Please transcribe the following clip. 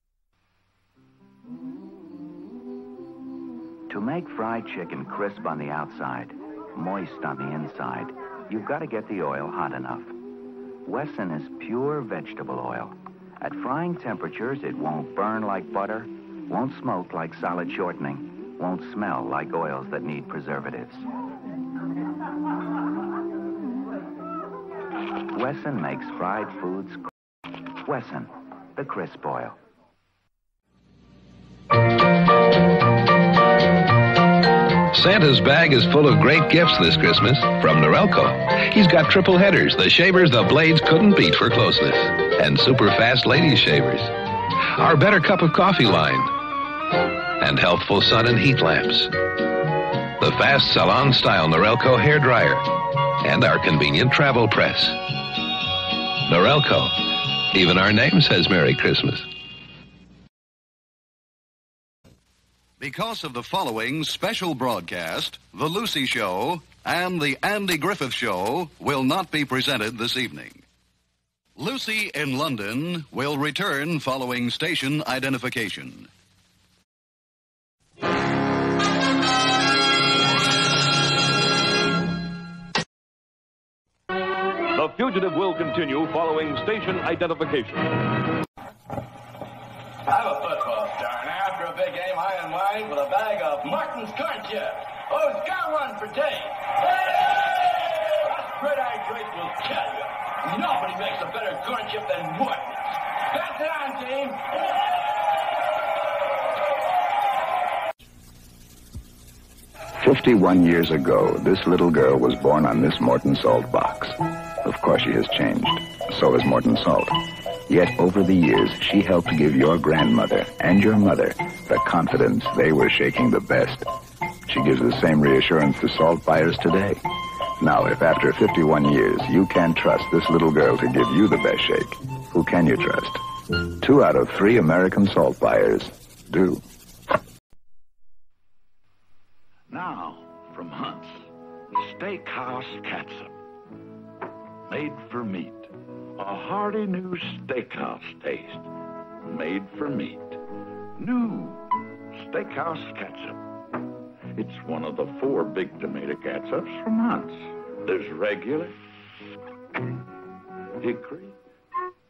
To make fried chicken crisp on the outside, moist on the inside, you've got to get the oil hot enough. Wesson is pure vegetable oil. At frying temperatures, it won't burn like butter, won't smoke like solid shortening, won't smell like oils that need preservatives. Wesson makes fried foods. Wesson, the crisp oil. Santa's bag is full of great gifts this Christmas from Norelco. He's got triple headers, the shavers the blades couldn't beat for closeness, and super fast ladies shavers. Our better cup of coffee line, and healthful sun and heat lamps. The fast salon style Norelco hair dryer, and our convenient travel press. Norelco. Even our name says Merry Christmas. Because of the following special broadcast, The Lucy Show and The Andy Griffith Show will not be presented this evening. Lucy in London will return following station identification. The fugitive will continue following station identification. I'm a football star, and after a big game, I unwind with a bag of Morton's corn chips. Oh, it's got one for Dave. Hey! Us red-eyed Grace will tell you. Nobody makes a better chip than Morton's. Pass it on, team. 51 years ago, this little girl was born on this Morton Salt box. Of course, she has changed. So has Morton Salt. Yet, over the years, she helped give your grandmother and your mother the confidence they were shaking the best. She gives the same reassurance to salt buyers today. Now, if after 51 years you can't trust this little girl to give you the best shake, who can you trust? Two out of three American salt buyers do. Now, from Hunt's, Steakhouse Catsup. Made for meat. A hearty new steakhouse taste. Made for meat. New Steakhouse Catsup. It's one of the four big tomato catsups from Hunt's. There's regular, hickory,